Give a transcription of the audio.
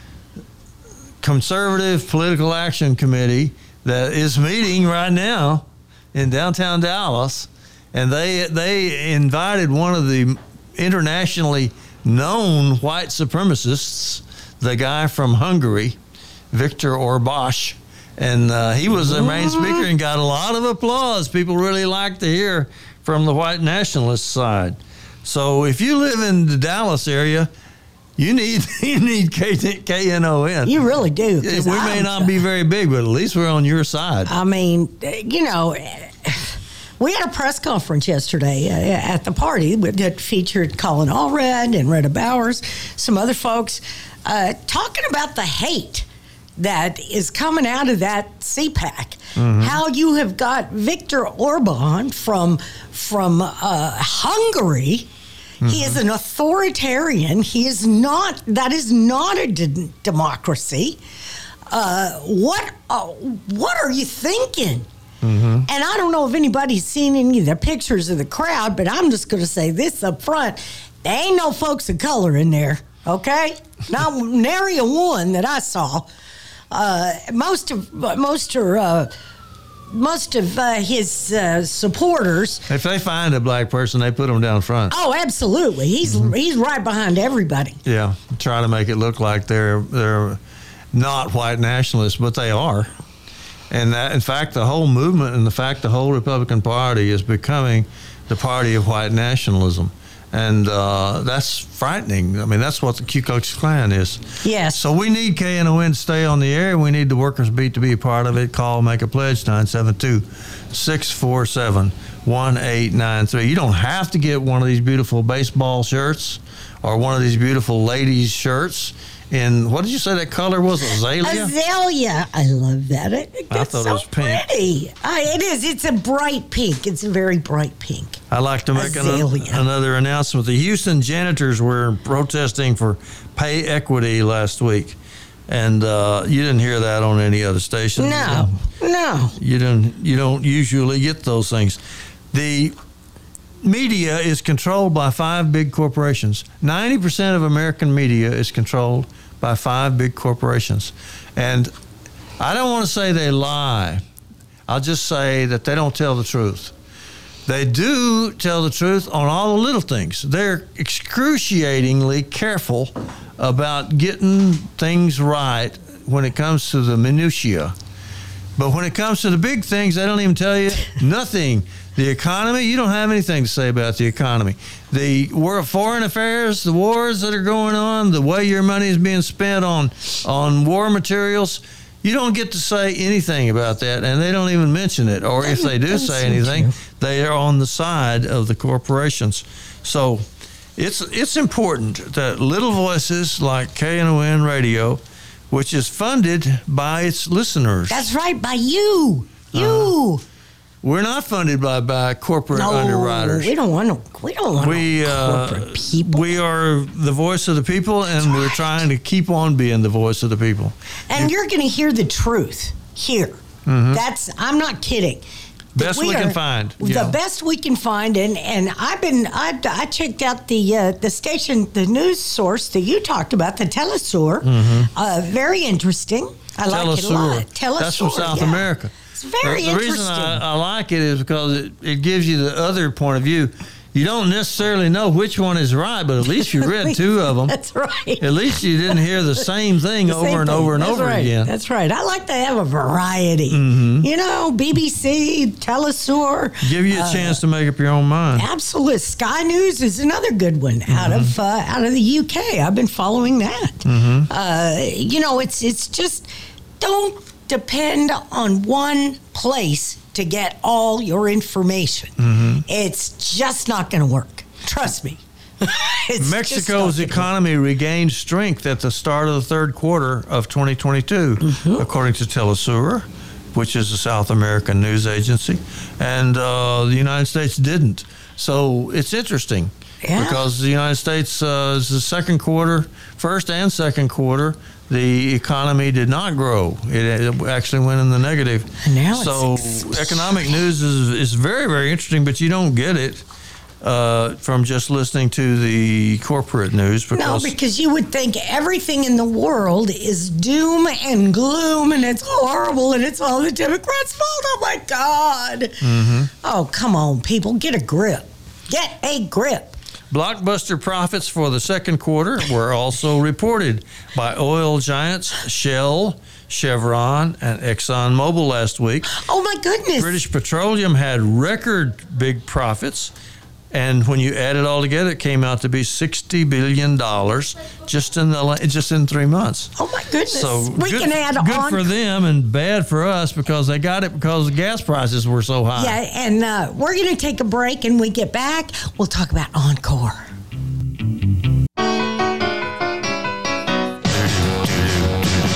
Conservative Political Action Committee that is meeting right now in downtown Dallas, and they they invited one of the internationally known white supremacists, the guy from Hungary, Viktor Orban. And uh, he was the main speaker and got a lot of applause. People really like to hear from the white nationalist side. So if you live in the Dallas area, you need you need K- KNON. You really do. We may I'm- not be very big, but at least we're on your side. I mean, you know, we had a press conference yesterday uh, at the party that featured Colin Allred and Retta Bowers, some other folks, uh, talking about the hate that is coming out of that CPAC. How you have got Viktor Orban from from uh, Hungary. He is an authoritarian. He is not. That is not a d- democracy. Uh, what? Uh, what are you thinking? And I don't know if anybody's seen any of the pictures of the crowd, but I'm just going to say this up front: there ain't no folks of color in there. Okay, not nary a one that I saw. Uh, most of most are. Uh, most of uh, his uh, supporters If they find a black person, they put them down front. Oh, absolutely. He's he's right behind everybody. Yeah, try to make it look like they're they're not white nationalists, but they are. And that, in fact, the whole movement and the fact the whole Republican Party is becoming the party of white nationalism, and uh, that's frightening. I mean, that's what the Ku Klux Klan is. Yes. So we need KNON to stay on the air. We need the Workers Beat to be a part of it. Call, make a pledge, 972 647 1893. You don't have to get one of these beautiful baseball shirts or one of these beautiful ladies' shirts. In what did you say that color was? Azalea? Azalea. I love that. It, I it's thought it so was pink. pretty. Uh, it is. It's a bright pink. It's a very bright pink. I'd like to make an, another announcement. The Houston janitors were protesting for pay equity last week. And uh, you didn't hear that on any other station. No, no. You don't you don't usually get those things. The media is controlled by five big corporations. 90% of American media is controlled by five big corporations. And I don't want to say they lie. I'll just say that they don't tell the truth. They do tell the truth on all the little things. They're excruciatingly careful about getting things right when it comes to the minutiae. But when it comes to the big things, they don't even tell you nothing. The economy, you don't have anything to say about the economy. The war, foreign affairs, the wars that are going on, the way your money is being spent on on war materials, you don't get to say anything about that, and they don't even mention it. Or if they do say anything, they are on the side of the corporations. So it's it's important that little voices like KNON Radio which is funded by its listeners. That's right, by you. You. Uh-huh. We're not funded by, by corporate no, underwriters. we don't want to. We don't want We, no uh, corporate people. we are the voice of the people, and we're trying to keep on being the voice of the people. and you're going to hear the truth here. That's. I'm not kidding. Mm-hmm. Best we can are find, The yeah. best we can find, and and I've been I, I checked out the uh, the station, the news source that you talked about, the Telesur. Uh, very interesting. I like it a lot. Mm-hmm. Telesur. That's from South yeah. America. It's very the, the interesting. reason I, I like it is because it, it gives you the other point of view. You don't necessarily know which one is right, but at least you read two of them. That's right. At least you didn't hear the same thing The over same and thing. over and That's over right. again. That's right. I like to have a variety. Mm-hmm. You know, BBC, Telesur. Give you a uh, chance to make up your own mind. Absolute. Sky News is another good one out Mm-hmm. of uh, out of the UK. I've been following that. Mm-hmm. Uh, you know, it's it's just don't depend on one place to get all your information. Mm-hmm. It's just not going to work. Trust me. Mexico's economy regained strength at the start of the third quarter of 2022, Mm-hmm. according to Telesur, which is a South American news agency, and uh, the United States didn't. So it's interesting Yeah. because the United States uh, is the second quarter, first and second quarter. The economy did not grow; it, it actually went in the negative. So ex- economic news is, is very very interesting, but you don't get it uh, from just listening to the corporate news No, because because you would think everything in the world is doom and gloom and it's horrible and it's all the Democrats' fault. Oh my God. Mm-hmm. Oh, come on, people. Get a grip. Get a grip. Blockbuster profits for the second quarter were also reported by oil giants Shell, Chevron, and ExxonMobil last week. Oh my goodness. British Petroleum had record big profits. And when you add it all together, it came out to be sixty billion dollars just in the just in three months. Oh my goodness. So we good, can add good on. for them and bad for us because they got it because the gas prices were so high. Yeah, and uh, we're going to take a break and we get back. We'll talk about Oncor.